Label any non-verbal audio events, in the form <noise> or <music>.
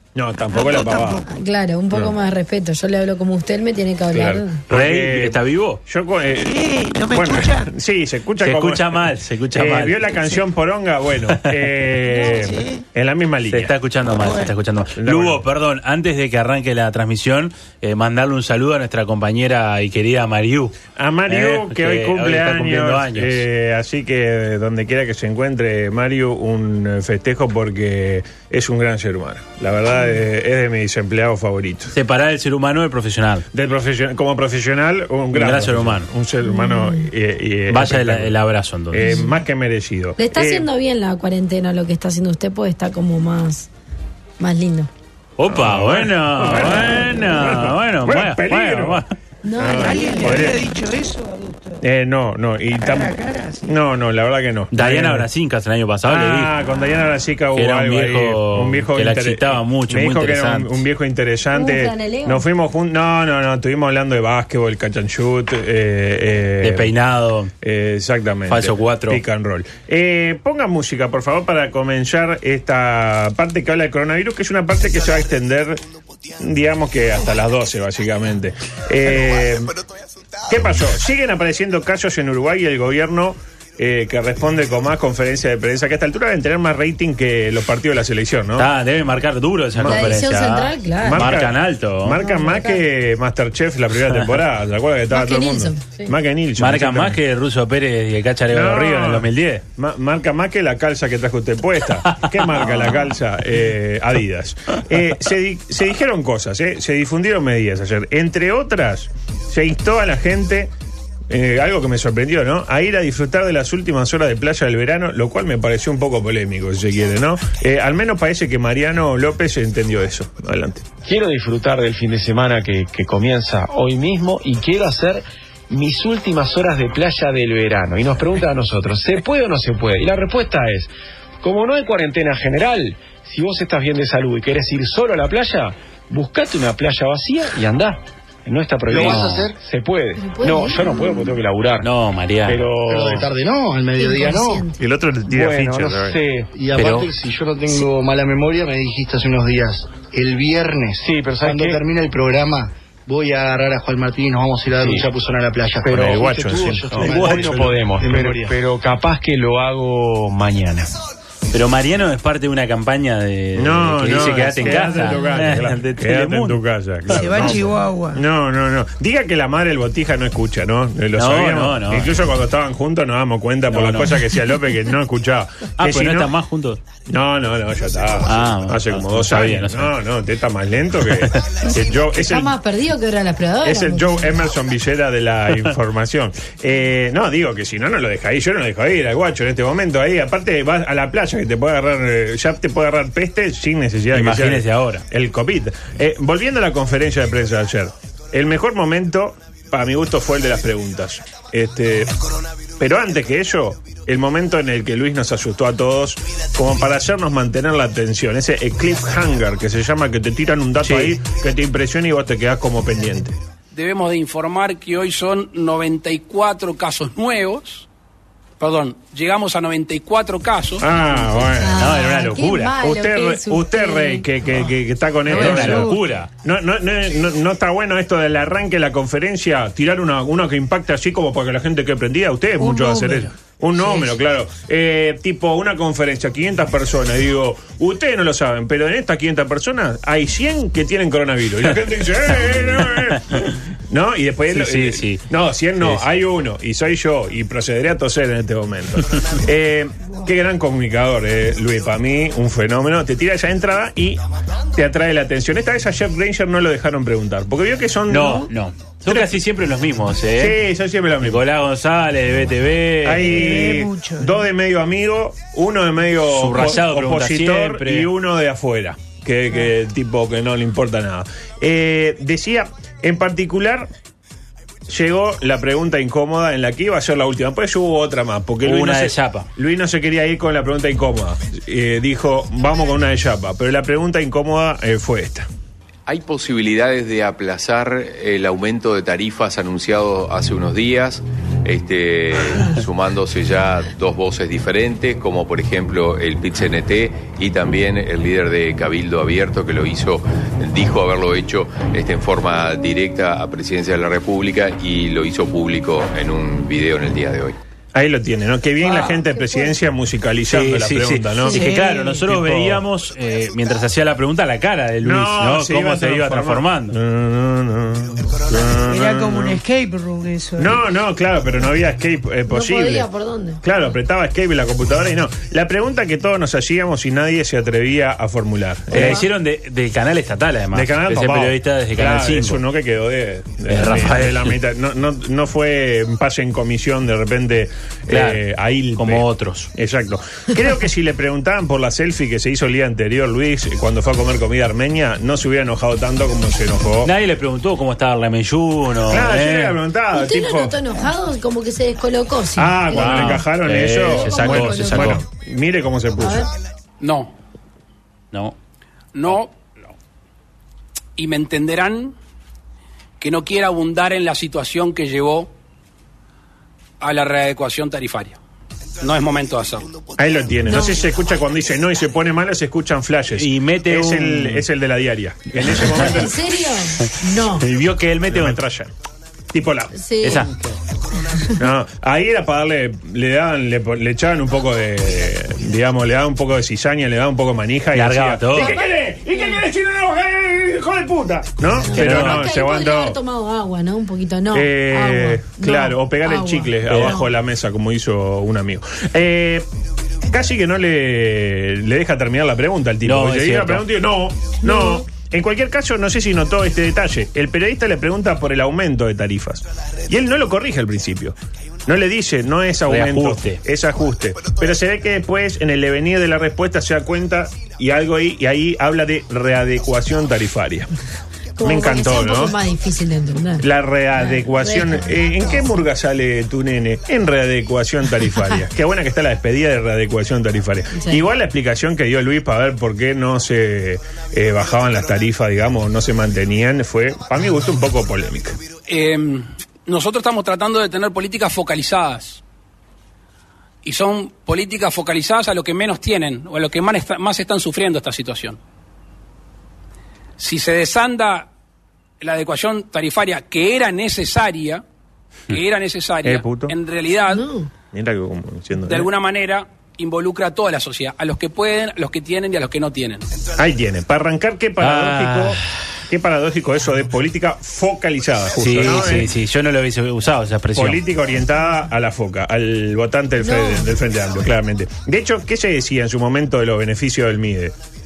No, tampoco la pavada. Ah, Claro, un poco más de respeto. Yo le hablo como usted me tiene que hablar. Claro. ¿Rey Porque- está vivo? Yo co- eh, ¿No me bueno, escucha? <laughs> Sí, se escucha Se como- escucha mal, se escucha Eh, mal. ¿Vio la canción Poronga? Bueno, <laughs> eh, en la misma Se línea. está escuchando mal, se está escuchando mal. Bueno. Lugo, perdón, antes de que arranque la transmisión, eh, mandarle un saludo a nuestra compañera y querida Mariú. A Mario, Eh, que hoy cumple está cumpliendo años. eh, así que donde quiera que se encuentre Mario, un eh, festejo porque es un gran ser humano. La verdad, eh, es de mis empleados favoritos. Separar el ser humano del profesional. Del profesio- como profesional, un gran, gran ser humano. Un ser Mm. humano. eh, eh, Vaya el, espectacular. el abrazo Eh, entonces. más que merecido. Le está Eh, haciendo bien la cuarentena lo que está haciendo usted, pues está como más, más lindo. Opa, bueno, ah, <laughs> bueno, bueno, bueno, bueno, bueno, peligro. bueno, bueno. No, Ah, ¿Alguien le Podría- había dicho eso, Augusto? eh, no, no. Y tam- a cara, sí. No, no, la verdad que no. Dayana Eh, Bracincas el año pasado le dijo. Ah, con Dayana Brasica hubo Que era un algo ahí, viejo un viejo que la inter- excitaba mucho, Me muy dijo que era un, interesante. un viejo ¿Un interesante. franeleo? Nos fuimos juntos. No, no, no. Estuvimos hablando de básquetbol, catch and shoot. eh, eh, de peinado. eh, exactamente. Falso cuatro. Pick and roll. Eh, ponga música, por favor, para comenzar esta parte que habla del coronavirus, que es una parte que se va a extender, digamos que hasta las 12, básicamente. Eh, ¿Qué pasó? Siguen apareciendo casos en Uruguay y el gobierno. eh, que responde con más conferencia de prensa, que a esta altura deben tener más rating que los partidos de la selección, ¿no? Está, debe marcar duro esa La conferencia. edición central, claro. Marcan, alto. Marcan más que Masterchef la primera temporada, ¿se acuerdan que estaba Más todo que el mundo? Nilsson, sí. Más que Nilsson, Marcan más exactamente. que Russo Pérez y el Cacha Arevalo No. Río en el 2010. Ma- marca más que la calza que trajo usted puesta. <laughs> ¿Qué marca la calza? Eh, Adidas. Eh, se, di- se dijeron cosas, eh, se difundieron medidas ayer. Entre otras, se instó a la gente, eh, algo que me sorprendió, ¿no? A ir a disfrutar de las últimas horas de playa del verano, lo cual me pareció un poco polémico, si se quiere, ¿no? Eh, al menos parece que Mariano López entendió eso. Adelante. Quiero disfrutar del fin de semana que, que comienza hoy mismo y quiero hacer mis últimas horas de playa del verano. Y nos pregunta a nosotros, ¿se puede o no se puede? Y la respuesta es, como no hay cuarentena general, si vos estás bien de salud y querés ir solo a la playa, buscate una playa vacía y andá. No está prohibido. ¿Lo vas a hacer? Se puede. Pero puede no, ir. yo no puedo porque tengo que laburar. No, María. pero... Pero de tarde no, al mediodía no. Inconsciente. El otro le Bueno, no sé. Y aparte, Pero- si yo no tengo mala memoria, me dijiste hace unos días, el viernes, Sí, pero ¿sabes cuando qué? termine el programa, voy a agarrar a Juan Martín y nos vamos a ir a dar Sí. un chapuzón a la playa. Pero- Fuiste El guacho, tú, sí. yo No, estoy mal. hoy no podemos, De pero, memoria. pero capaz que lo hago mañana. Pero Mariano es parte de una campaña de No, que no, dice quédate en casa. tu <laughs> casa, claro. De Quédate en tu Telemundo. casa, claro. Se va a No. Chihuahua. No, no, no. Diga que la madre del botija no escucha, ¿no? Eh, Lo No, sabíamos. no, no. Incluso cuando estaban juntos nos damos cuenta por No, las no. cosas que decía López que no escuchaba. <laughs> Ah, Que pues si no están más juntos. No, no, no, ya estaba. Ah, hace no, como no dos sabía, años. no sabía. No, no, te está más lento que. que Joe- es, Está el, más perdido que ahora las predadoras. es el Joe Emerson Villera de la <laughs> información. Eh, no, digo que si no, no lo deja ahí. Yo no lo dejo ir al guacho en este momento ahí. Aparte, vas a la playa que te puede agarrar, eh, ya te puede agarrar peste sin necesidad de que sea- Imagínese ahora. el COVID. Eh, volviendo a la conferencia de prensa de ayer, el mejor momento, para mi gusto, fue el de las preguntas. Este, pero antes que eso, el momento en el que Luis nos asustó a todos, como para hacernos mantener la atención, ese eh, cliffhanger que se llama, que te tiran un dato Sí. ahí que te impresiona y vos te quedás como pendiente. debemos de informar que hoy son 94 casos nuevos. Perdón, llegamos a 94 casos. Ah, bueno. No, era una locura. Usted, re- usted Rey, que, que- que- que está con esto. Era una no, locura. No, no, no, no- no está bueno esto del arranque de la conferencia, tirar una, una que impacte así como para que la gente que prendida. Usted es Un mucho de hacer número. eso. Un número, claro. Eh, tipo, una conferencia, 500 personas. Digo, ustedes no lo saben, pero en estas 500 personas hay 100 que tienen coronavirus. Y la gente dice, "Eh, no, eh". <laughs> ¿No? Y después. Sí, lo- sí, eh, sí. No, 100 no, Sí, sí. hay uno. Y soy yo. Y procederé a toser en este momento. <laughs> Eh, qué gran comunicador, eh, Luis. Para mí, un fenómeno. Te tira esa entrada y te atrae la atención. Esta vez a Jeff Granger no lo dejaron preguntar. Porque vio que son. No, no. Son casi siempre los mismos, ¿eh? Sí, son siempre lo mismo. Nicolás González de BTV. Hay Eh, mucho. dos de medio amigo, uno de medio Subrayado, opo- pregunta opositor siempre. y uno de afuera, que, que tipo que no le importa nada. Eh, decía, en particular, llegó la pregunta incómoda en la que iba a ser la última. Pues hubo otra más, porque Hubo Luis, una no de se, chapa. Luis no se quería ir con la pregunta incómoda. Eh, dijo, vamos con una de chapa. Pero la pregunta incómoda eh, fue esta. ¿Hay posibilidades de aplazar el aumento de tarifas anunciado hace unos días, este, sumándose ya dos voces diferentes, como por ejemplo el pit y también el líder de Cabildo Abierto, que lo hizo, dijo haberlo hecho este, en forma directa a Presidencia de la República y lo hizo público en un video en el día de hoy? Ahí lo tiene, ¿no? Ah, Qué bien la gente de presidencia musicalizando la pregunta, ¿no? Es que claro, nosotros Tipo- veíamos, eh, mientras hacía la pregunta, la cara de Luis, ¿no? se Cómo iba se iba transformando. No, no, no. Era como un escape room eso. No, no, claro, pero no había escape eh, posible. podía, ¿por dónde? Claro, apretaba escape en la computadora y no. La pregunta que todos nos hacíamos y nadie se atrevía a formular. Te la Eh, hicieron de- del canal estatal, además. de Canal Ese Papá. periodista desde Canal Claro, 5. Es uno que quedó de, de- De Rafael. de la mitad. No, no, no fue un pase en comisión de repente Claro, eh, a Ilpe. como otros. Exacto. Creo que si le preguntaban por la selfie que se hizo el día anterior, Luis, eh, cuando fue a comer comida armenia, no se hubiera enojado tanto como se enojó. Nadie le preguntó cómo estaba la Meyuno. claro, Ah, yo ¿eh? le había preguntado. ¿Usted tipo- lo notó enojado? Como que se descolocó. sí. Ah, cuando Ah, le encajaron sí, eso. se sacó, bueno, se sacó. bueno, mire cómo se puso. A ver. No, No. no, no. Y me entenderán que no quiera abundar en la situación que llevó a la readecuación tarifaria. No es momento de hacerlo. Ahí lo tiene. No. sé si se escucha cuando dice no y se pone malo, se escuchan flashes. Y mete es, un- el, es el de la diaria. En ese momento <laughs> ¿En serio? No. Y vio que él mete la un... metralla. Tipo la. Sí. Esa. No, ahí era para darle, le daban, le, po- le echaban un poco de, digamos, le daban un poco de cizaña, le daban un poco de manija y Largaba decía, todo. ¿Y qué querés? ¿Y qué querés si no nos vas a ganar, hijo de puta? ¿No? Pero no, no, Acá se él podría haber aguantó. tomado agua, ¿no? Un poquito, no. Eh, agua, no, claro, o pegar el agua. chicle No. abajo de la mesa, como hizo un amigo. Eh, casi que no le, le deja terminar la pregunta al tipo. No, porque es le llega la cierto. pregunta y dice, no, no, En cualquier caso, no sé si notó este detalle. El periodista le pregunta por el aumento de tarifas. Y él no lo corrige al principio. No le dice, no es aumento, Reajuste. es ajuste. Pero se ve que después, en el devenir de la respuesta, se da cuenta y algo ahí, y ahí habla de readecuación tarifaria. Como Me para que sea encantó, un poco ¿no? más difícil de entender. La readecuación. Eh, ¿En qué murga sale tu nene? En readecuación tarifaria. qué buena que está la despedida de readecuación tarifaria. Sí. Igual la explicación que dio Luis para ver por qué no se eh, bajaban las tarifas, digamos, no se mantenían, fue, para mi gusto, un poco polémica. Eh, nosotros estamos tratando de tener políticas focalizadas. Y son políticas focalizadas a lo que menos tienen o a lo que más, está- más están sufriendo esta situación. Si se desanda la adecuación tarifaria que era necesaria, que era necesaria, Eh, puto. en realidad, No. <laughs> Mira que como diciendo. de alguna manera, involucra a toda la sociedad, a los que pueden, a los que tienen y a los que no tienen. eh, Ahí tiene. Para arrancar, qué paradójico. Ah. Qué paradójico eso de política focalizada, justo, Sí, ¿no? sí, Eh, sí. Yo no lo hubiese usado esa expresión. Política orientada a la foca, al votante del, Frente- No. del Frente Amplio, claramente. De hecho, ¿qué se decía en su momento de los beneficios del MIDE?